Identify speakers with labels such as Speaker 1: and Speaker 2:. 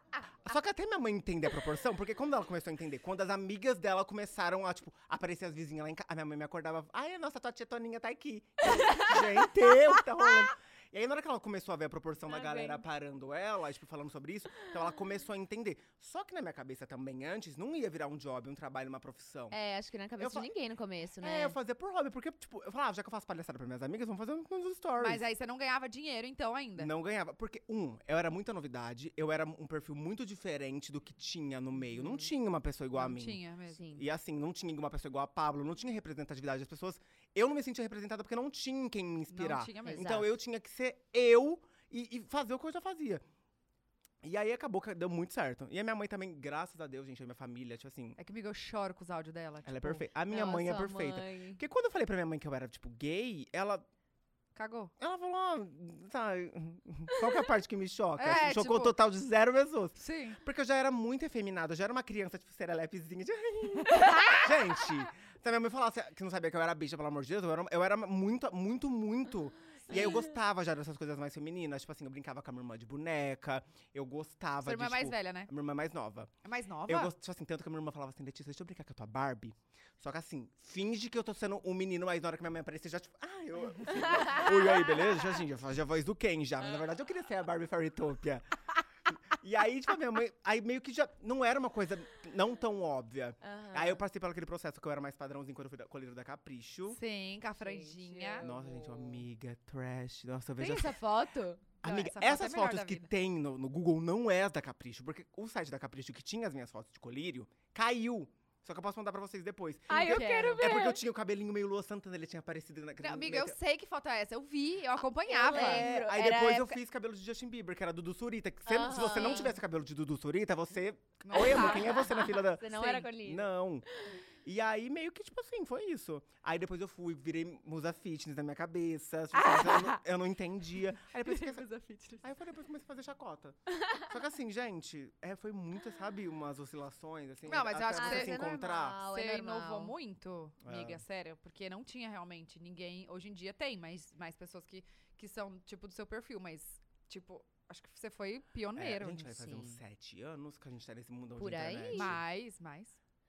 Speaker 1: Só que até minha mãe entende a proporção, porque quando ela começou a entender, quando as amigas dela começaram a, tipo, aparecer as vizinhas lá em casa, a minha mãe me acordava, ai, a nossa tua tia Toninha tá aqui. Eu, Gente, o que tá rolando? E aí, na hora que ela começou a ver a proporção da
Speaker 2: Tá
Speaker 1: galera
Speaker 2: vendo?
Speaker 1: parando ela, tipo, falando sobre isso, então ela começou a entender. Só que na minha cabeça também, antes, não ia virar um job, um trabalho, uma profissão.
Speaker 2: É, acho que na cabeça
Speaker 1: fa-
Speaker 2: de ninguém no começo,
Speaker 1: É,
Speaker 2: né?
Speaker 1: eu fazia por hobby, porque, tipo, eu falava, já que eu faço palhaçada pra minhas amigas, vamos fazer um- uns stories.
Speaker 3: Mas aí você não ganhava dinheiro, então, ainda.
Speaker 1: Não ganhava. Porque, um, eu era muita novidade, eu era um perfil muito diferente do que tinha no meio. Não tinha uma pessoa igual a
Speaker 3: Uhum. Não
Speaker 1: mim.
Speaker 3: tinha mesmo.
Speaker 2: Sim.
Speaker 1: E assim, não tinha uma pessoa igual a Pablo, não tinha representatividade das pessoas. Eu não me sentia representada porque não tinha quem me inspirar.
Speaker 3: Não tinha mesmo.
Speaker 2: Exato.
Speaker 1: Então eu tinha que ser eu e, e fazer o que eu já fazia. E aí acabou que deu muito certo. E a minha mãe também, graças a Deus, gente, a minha família, tipo assim,
Speaker 3: É que, amiga, eu choro com os áudios dela.
Speaker 1: ela é
Speaker 3: tipo,
Speaker 1: perfeita. A minha mãe é
Speaker 2: Nossa,
Speaker 1: perfeita.
Speaker 2: mãe.
Speaker 1: Porque quando eu falei pra minha mãe que eu era, tipo, gay, ela
Speaker 3: Cagou.
Speaker 1: ela falou, ah, tá, qual que é a parte que me choca?
Speaker 3: É,
Speaker 1: Chocou
Speaker 3: tipo-
Speaker 1: o total de zero pessoas.
Speaker 3: Sim.
Speaker 1: Porque eu já era muito efeminada, eu já era uma criança, tipo, serelepezinha. De... Gente, se a minha mãe falasse que não sabia que eu era bicha, pelo amor de Deus, eu era, eu era muito, muito, muito. E aí eu gostava já dessas coisas mais femininas. Tipo assim, eu brincava com a minha irmã de boneca, eu gostava
Speaker 3: Sua irmã
Speaker 1: de,
Speaker 3: é mais
Speaker 1: tipo,
Speaker 3: velha, né?
Speaker 1: A minha irmã é mais nova.
Speaker 3: É mais nova?
Speaker 1: Eu gosto, tipo assim, tanto que a minha irmã falava assim, Letícia, deixa eu brincar com a tua Barbie. Só que assim, finge que eu tô sendo um menino, mas na hora que minha mãe aparecer, já tipo, ah, eu. Oi, aí, beleza? Já, assim, já fazia a voz do Ken já. Mas na verdade eu queria ser a Barbie Fairytopia. E aí, tipo, a minha mãe. Aí meio que já. Não era uma coisa não tão óbvia.
Speaker 2: Aham.
Speaker 1: Aí eu passei pelo aquele processo que eu era mais padrãozinho quando eu fui da- coleiro da Capricho.
Speaker 3: Sim, com a franjinha.
Speaker 2: eu-
Speaker 1: Nossa, gente, uma amiga, trash. Nossa, eu vejo
Speaker 2: Tem essa foto?
Speaker 3: Não,
Speaker 1: Amiga,
Speaker 3: essa foto é a
Speaker 1: essas
Speaker 3: melhor
Speaker 1: fotos
Speaker 3: da
Speaker 1: que
Speaker 3: vida.
Speaker 1: tem no, no Google não é as da Capricho, porque o site da Capricho que tinha as minhas fotos de colírio caiu. Só que eu posso mandar pra vocês depois.
Speaker 3: Ah,
Speaker 2: Ai, eu
Speaker 1: Porque-
Speaker 2: quero ver.
Speaker 1: É porque eu tinha o cabelinho meio Lua Santana, ele tinha aparecido naquele.
Speaker 3: Não, amiga, eu ah,
Speaker 1: naquele-
Speaker 3: sei que foto é essa. Eu vi, eu acompanhava.
Speaker 2: lembro.
Speaker 1: É, aí
Speaker 2: era a
Speaker 1: depois eu
Speaker 2: época- Ah.
Speaker 1: fiz cabelo de Justin Bieber, que era Dudu Surita. que se- Se você não
Speaker 2: Aham.
Speaker 1: tivesse cabelo de Dudu Surita, você.
Speaker 3: Não
Speaker 1: Oi, amor,
Speaker 3: sabe.
Speaker 1: quem é você na fila da.
Speaker 2: Você não
Speaker 3: Sim.
Speaker 2: era colírio?
Speaker 1: Não. E aí, meio que, tipo assim, foi isso. Aí depois eu fui, virei musa fitness na minha cabeça. tipo, eu, não, eu não entendia. Aí depois eu fiquei Aí eu falei, depois comecei a fazer chacota. Só que assim, gente, é, foi muita, sabe, umas oscilações, assim.
Speaker 3: Não, mas eu
Speaker 1: até
Speaker 3: acho que
Speaker 1: você
Speaker 3: isso
Speaker 1: se
Speaker 3: é
Speaker 1: encontrar.
Speaker 2: normal,
Speaker 3: Você
Speaker 2: é normal.
Speaker 3: inovou muito, amiga,
Speaker 1: É.
Speaker 3: sério, porque não tinha realmente ninguém. Hoje em dia tem mais, mais pessoas que, que são, tipo, do seu perfil, mas, tipo, acho que você foi
Speaker 1: É,
Speaker 3: pioneiro.
Speaker 1: a gente vai fazer uns
Speaker 2: Sim.
Speaker 1: sete anos que a gente tá nesse mundo
Speaker 2: Por
Speaker 1: de
Speaker 2: aí?
Speaker 1: internet.
Speaker 3: mais, mais.